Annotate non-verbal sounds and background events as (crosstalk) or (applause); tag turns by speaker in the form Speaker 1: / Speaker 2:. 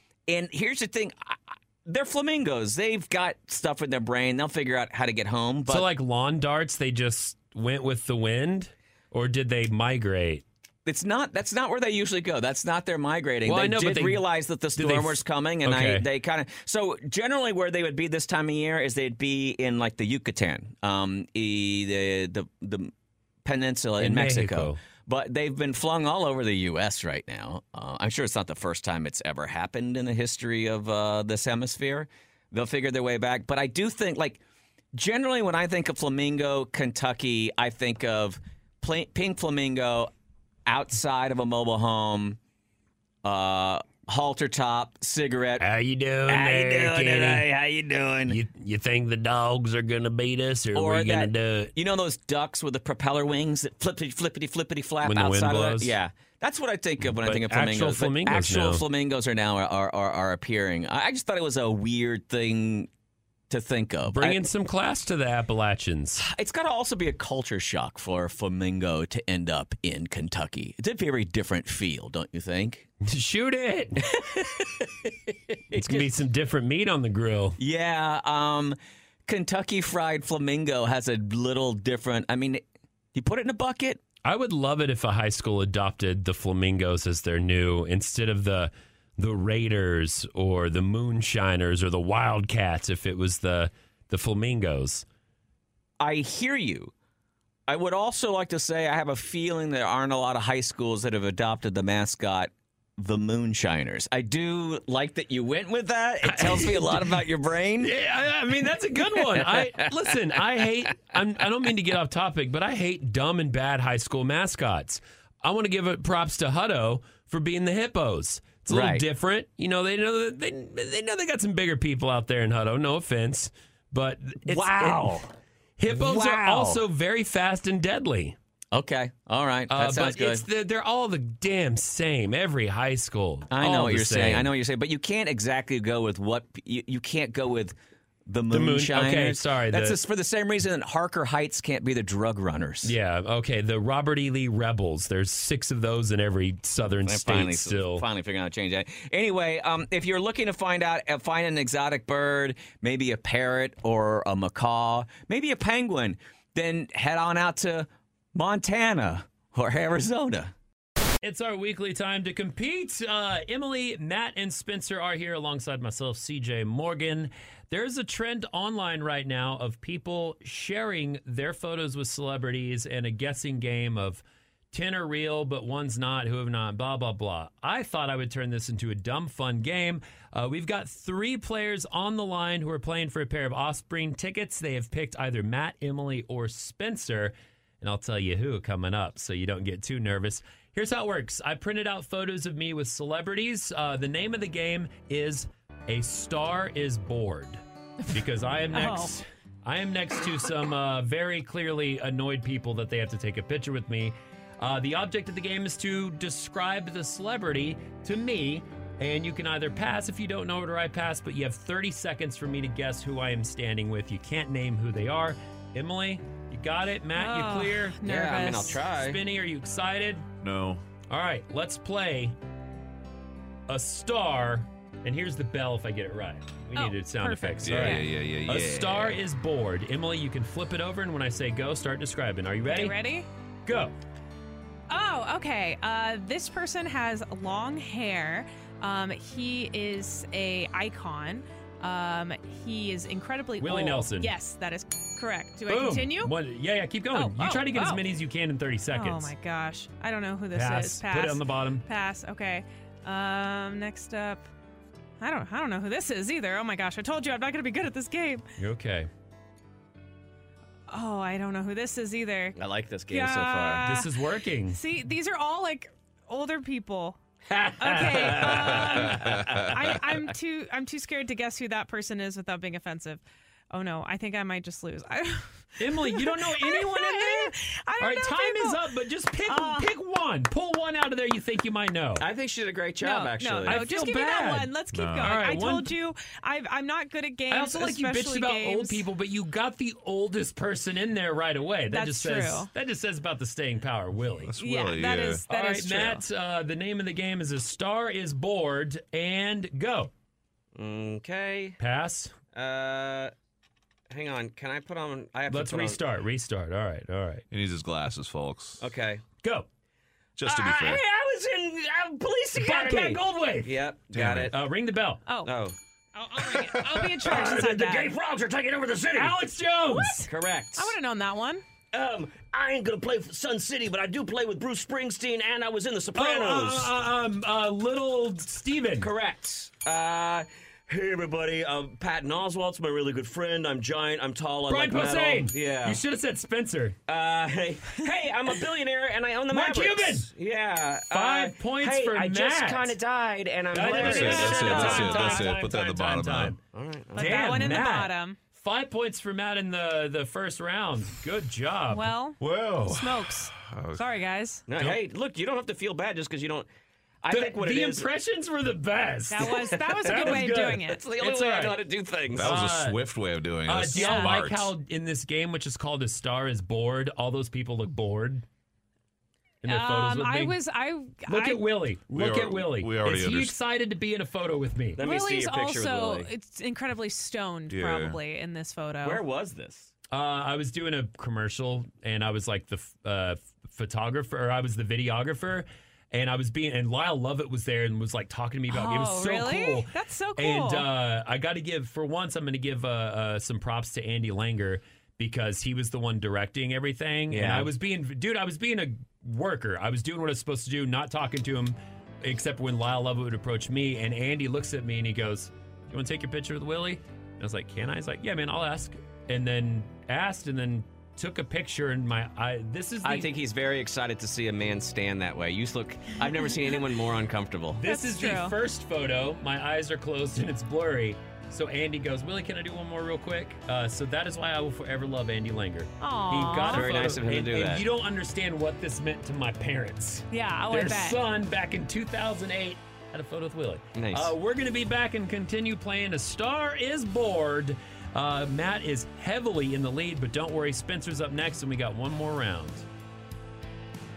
Speaker 1: And here's the thing. I- I- They're flamingos. They've got stuff in their brain. They'll figure out how to get home. But
Speaker 2: so like lawn darts, they just went with the wind, or did they migrate?
Speaker 1: it's not. That's not where they usually go. That's not their migrating.
Speaker 2: Well,
Speaker 1: they
Speaker 2: I know, but
Speaker 1: did
Speaker 2: they-
Speaker 1: realize that the
Speaker 2: did they
Speaker 1: storm
Speaker 2: f-
Speaker 1: was coming, and I,
Speaker 2: Okay.
Speaker 1: they kind of. So generally, where they would be this time of year is they'd be in like the Yucatan, um, e- the the the peninsula in,
Speaker 2: In
Speaker 1: Mexico.
Speaker 2: Mexico.
Speaker 1: But they've been flung all over the U.S. right now. Uh, I'm sure it's not the first time it's ever happened in the history of uh, this hemisphere. They'll figure their way back. But I do think, like, generally when I think of Flamingo, Kentucky, I think of pla Pink Flamingo outside of a mobile home, uh, halter top, cigarette.
Speaker 2: How you doing?
Speaker 1: How you
Speaker 2: there,
Speaker 1: doing
Speaker 2: Kenny?
Speaker 1: today? How you doing?
Speaker 2: You you think the dogs are gonna beat us, or,
Speaker 1: Or
Speaker 2: we gonna
Speaker 1: that-
Speaker 2: do it?
Speaker 1: You know those ducks with the propeller wings that flippity flippity flippity flap
Speaker 2: When the wind
Speaker 1: outside of
Speaker 2: blows?
Speaker 1: it? Yeah. That's what I think of when I
Speaker 2: But
Speaker 1: think of
Speaker 2: actual
Speaker 1: flamingos. but
Speaker 2: flamingos
Speaker 1: actual
Speaker 2: now.
Speaker 1: flamingos are now are, are, are appearing. I I just thought it was a weird thing to think of.
Speaker 2: Bring
Speaker 1: I-
Speaker 2: in some class to the Appalachians.
Speaker 1: it's got to also be a culture shock for a flamingo to end up in Kentucky. It's a very different feel, don't you think?
Speaker 2: Shoot it. (laughs) it's gonna be some different meat on the grill.
Speaker 1: Yeah, um, Kentucky fried flamingo has a little different. I mean, you put it in a bucket.
Speaker 2: I would love it if a high school adopted the flamingos as their new instead of the the raiders or the moonshiners or the wildcats if it was the the flamingos.
Speaker 1: I hear you. I would also like to say I have a feeling there aren't a lot of high schools that have adopted the mascot, the Moonshiners. I do like that you went with that. It tells me a lot about
Speaker 2: (laughs)
Speaker 1: your brain.
Speaker 2: Yeah, I, I mean that's a good one.
Speaker 1: (laughs)
Speaker 2: I listen. I hate. I'm, I don't mean to get off topic, but I hate dumb and bad high school mascots. I want to give it props to Hutto for being the hippos. It's a little
Speaker 1: Right.
Speaker 2: different, you know. They know that they they know they got some bigger people out there in Hutto. No offense, but it's, (laughs)
Speaker 1: Wow.
Speaker 2: it- hippos are
Speaker 1: Wow.
Speaker 2: also very fast and deadly.
Speaker 1: Okay. All right.
Speaker 2: Uh,
Speaker 1: that sounds
Speaker 2: but
Speaker 1: good.
Speaker 2: It's the, they're all the damn same. Every high school.
Speaker 1: I know
Speaker 2: all
Speaker 1: what
Speaker 2: the
Speaker 1: you're saying. I
Speaker 2: same.
Speaker 1: know what you're saying, but you can't exactly go with what p- you, you can't go with the
Speaker 2: moon-
Speaker 1: moonshiners.
Speaker 2: okay, sorry,
Speaker 1: That's
Speaker 2: the-
Speaker 1: just for the same reason that Harker Heights can't be the drug runners.
Speaker 2: Yeah. Okay. The Robert E. Lee Rebels. There's six of those in every southern
Speaker 1: They're
Speaker 2: state
Speaker 1: finally,
Speaker 2: still.
Speaker 1: finally figuring out how to change that. Anyway, um, if you're looking to find out, uh, find an exotic bird, maybe a parrot or a macaw, maybe a penguin, then head on out to Montana or Arizona.
Speaker 2: It's our weekly time to compete. Uh, Emily, Matt, and Spencer are here alongside myself, CJ Morgan. There's a trend online right now of people sharing their photos with celebrities and a guessing game of 10 are real, but one's not, who have not, blah, blah, blah. I thought I would turn this into a dumb, fun game. Uh, we've got three players on the line who are playing for a pair of offspring tickets. They have picked either Matt, Emily, or Spencer and I'll tell you who coming up so you don't get too nervous. Here's how it works I printed out photos of me with celebrities. Uh, the name of the game is A Star is Bored because I am next. I am next to some uh, very clearly annoyed people that they have to take a picture with me. Uh, the object of the game is to describe the celebrity to me, and you can either pass if you don't know it or I pass, but you have 30 seconds for me to guess who I am standing with. You can't name who they are. Emily, you got it. Matt,
Speaker 3: Oh,
Speaker 2: you clear?
Speaker 3: Nervous.
Speaker 1: Yeah, I mean, I'll try.
Speaker 2: Spinny, are you excited?
Speaker 4: No.
Speaker 2: All right, let's play a star. And here's the bell if I get it right. We
Speaker 3: Oh,
Speaker 2: needed sound
Speaker 3: perfect.
Speaker 2: effects.
Speaker 4: Yeah,
Speaker 2: All right.
Speaker 4: yeah, yeah, yeah, yeah.
Speaker 2: A star is bored. Emily, you can flip it over, and when I say go, start describing. Are you ready?
Speaker 3: You ready?
Speaker 2: Go.
Speaker 3: Oh, okay. Uh, this person has long hair. Um, he is a icon. Um, he is incredibly
Speaker 2: Willie
Speaker 3: old.
Speaker 2: Nelson.
Speaker 3: Yes, that is correct. Do I
Speaker 2: Boom.
Speaker 3: continue?
Speaker 2: One- yeah, yeah, keep going.
Speaker 3: Oh,
Speaker 2: you
Speaker 3: oh,
Speaker 2: try to get as
Speaker 3: oh.
Speaker 2: many as you can in 30
Speaker 3: Oh
Speaker 2: seconds.
Speaker 3: my gosh, I don't know who this
Speaker 2: Pass.
Speaker 3: is. Pass.
Speaker 2: Put it on the bottom.
Speaker 3: Pass. Okay. Um, next up, I don't. I don't know who this is either. Oh my gosh, I told you I'm not gonna be good at this game.
Speaker 2: You're okay.
Speaker 3: Oh, I don't know who this is either.
Speaker 1: I like this game so far.
Speaker 3: Ah.
Speaker 2: this is working.
Speaker 3: (laughs) See, these are all like older
Speaker 2: (laughs)
Speaker 3: people. Okay. Um, I, I'm too. I'm too scared to guess who that person is without being offensive. Oh no, I think I might just lose. I,
Speaker 2: Emily, you
Speaker 3: (laughs)
Speaker 2: don't know anyone in there?
Speaker 3: I don't
Speaker 2: All right,
Speaker 3: know
Speaker 2: time is
Speaker 3: people.
Speaker 2: up, but just pick
Speaker 3: Uh,
Speaker 2: pick one. Pull one out of there you think you might know.
Speaker 1: I think she did a great
Speaker 3: No,
Speaker 1: job,
Speaker 3: no,
Speaker 1: actually.
Speaker 3: no,
Speaker 2: I feel
Speaker 3: just give me that
Speaker 2: bad.
Speaker 3: one. Let's keep
Speaker 4: No.
Speaker 3: going.
Speaker 2: All right,
Speaker 3: I
Speaker 2: one-
Speaker 3: told you I, I'm not good at games.
Speaker 2: I also like you bitched
Speaker 3: especially
Speaker 2: about old
Speaker 3: games.
Speaker 2: people, but you got the oldest person in there right away. That
Speaker 3: That's
Speaker 2: just says
Speaker 3: true.
Speaker 2: that just says about the staying power, Willie.
Speaker 4: That's uh,
Speaker 3: Yeah,
Speaker 4: Willie,
Speaker 3: that
Speaker 4: yeah.
Speaker 3: is that
Speaker 2: All
Speaker 3: is
Speaker 2: right, Matt. Uh, the name of the game is "A Star Is Bored," and go.
Speaker 1: Okay.
Speaker 2: Pass.
Speaker 1: Uh, hang on. Can I put on? I have
Speaker 2: Let's
Speaker 1: to put on-
Speaker 2: restart. Restart. All right. All right.
Speaker 4: He needs his glasses, folks.
Speaker 1: Okay.
Speaker 2: Go.
Speaker 4: Just to be
Speaker 1: Ah,
Speaker 4: fair.
Speaker 3: (laughs)
Speaker 1: hey, I was in uh, police
Speaker 2: Bobcat
Speaker 1: academy.
Speaker 2: Goldwave.
Speaker 1: Yep. got it.
Speaker 2: Uh, ring the bell.
Speaker 3: Oh,
Speaker 1: Oh,
Speaker 3: I'll, I'll ring it. I'll
Speaker 2: (laughs)
Speaker 3: be in charge. It's not bad.
Speaker 2: frogs are taking over the city. Alex Jones.
Speaker 1: correct.
Speaker 3: I would have known that one.
Speaker 1: Um, I ain't gonna play for Sun City, but I do play with Bruce Springsteen, and I was in The Sopranos.
Speaker 2: um, uh, little Steven.
Speaker 1: Correct. Uh, hey everybody, um, Patton Oswalt's my really good friend. I'm giant. I'm tall. I
Speaker 2: Brian
Speaker 1: like metal.
Speaker 2: Posehn.
Speaker 1: Yeah.
Speaker 2: You should have said Spencer.
Speaker 1: Uh, hey, hey, I'm a billionaire and I own the
Speaker 2: Mark
Speaker 1: Mavericks. Yeah. uh,
Speaker 2: Five points
Speaker 1: hey,
Speaker 2: for
Speaker 1: I just
Speaker 2: Matt.
Speaker 1: kind of died, and I'm.
Speaker 4: That's it, that's
Speaker 1: glad I said
Speaker 4: it, that's
Speaker 1: that.
Speaker 4: it, that's it. Put that at the bottom,
Speaker 2: Time.
Speaker 3: But that one in the bottom.
Speaker 2: Five points for Matt in the, the first round. Good job.
Speaker 3: Well,
Speaker 4: Whoa.
Speaker 2: (sighs)
Speaker 3: smokes. Sorry, guys.
Speaker 1: No, hey, look, you don't have to feel bad just because you don't. I
Speaker 2: the,
Speaker 1: think what
Speaker 2: the
Speaker 1: it is.
Speaker 2: impressions were the best.
Speaker 3: That was that was a
Speaker 2: That
Speaker 3: good
Speaker 2: was
Speaker 3: way
Speaker 2: good.
Speaker 3: of doing it.
Speaker 1: That's the only
Speaker 2: It's
Speaker 1: way I
Speaker 2: alright.
Speaker 1: know how to do things.
Speaker 4: That was
Speaker 2: Uh,
Speaker 4: a swift way of doing it.
Speaker 2: Uh,
Speaker 4: That's
Speaker 2: do y'all like
Speaker 4: smart.
Speaker 2: how in this game, which is called As Star is Bored, all those people look bored in their photos
Speaker 3: Um,
Speaker 2: with
Speaker 3: I
Speaker 2: me?
Speaker 3: was I
Speaker 2: Look
Speaker 3: I,
Speaker 2: at Willie. Look
Speaker 4: are-
Speaker 2: at Willie.
Speaker 4: we already
Speaker 2: is he
Speaker 4: underst-
Speaker 2: excited to be in a photo with me?
Speaker 1: Let me see
Speaker 3: Willie's
Speaker 1: your picture
Speaker 3: also
Speaker 1: with Willie.
Speaker 3: it's incredibly stoned
Speaker 4: Yeah.
Speaker 3: probably in this photo.
Speaker 1: Where was this?
Speaker 2: Uh, I was doing a commercial and I was like the f- uh, f- photographer, or I was the videographer, and I was being, and Lyle Lovett was there and was like talking to me about it was
Speaker 3: Oh,
Speaker 2: so
Speaker 3: really?
Speaker 2: cool.
Speaker 3: That's so
Speaker 2: And
Speaker 3: cool.
Speaker 2: uh, I got to give, for once, I'm going to give uh, uh, some props to Andy Langer because he was the one directing everything. And
Speaker 1: Yeah.
Speaker 2: I was being, dude, I was being a worker. I was doing what I was supposed to do, not talking to him, except when Lyle Lovett would approach me. And Andy looks at me and he goes, You want to take your picture with Willie? And I was like, Can I? He's like, Yeah, man, I'll ask. And then asked and then took a picture. And my, I, this is the.
Speaker 1: I think he's very excited to see a man stand that way. You look. I've never seen anyone more uncomfortable.
Speaker 2: This
Speaker 3: That's
Speaker 2: is
Speaker 3: true.
Speaker 2: the first photo. My eyes are closed and it's blurry. So Andy goes, Willie, can I do one more real quick? Uh, so that is why I will forever love Andy Langer.
Speaker 3: Aw.
Speaker 2: He got a
Speaker 1: Very
Speaker 2: photo,
Speaker 1: nice of him to
Speaker 2: and-
Speaker 1: do
Speaker 2: and
Speaker 1: that.
Speaker 2: You don't understand what this meant to my parents.
Speaker 3: yeah, oh, I
Speaker 2: Their
Speaker 3: bet.
Speaker 2: son back in 2008 had a photo with Willie.
Speaker 1: Nice.
Speaker 2: Uh, we're going to be back and continue playing. A star is bored. Uh, Matt is heavily in the lead, but don't worry, Spencer's up next, and we got one more round.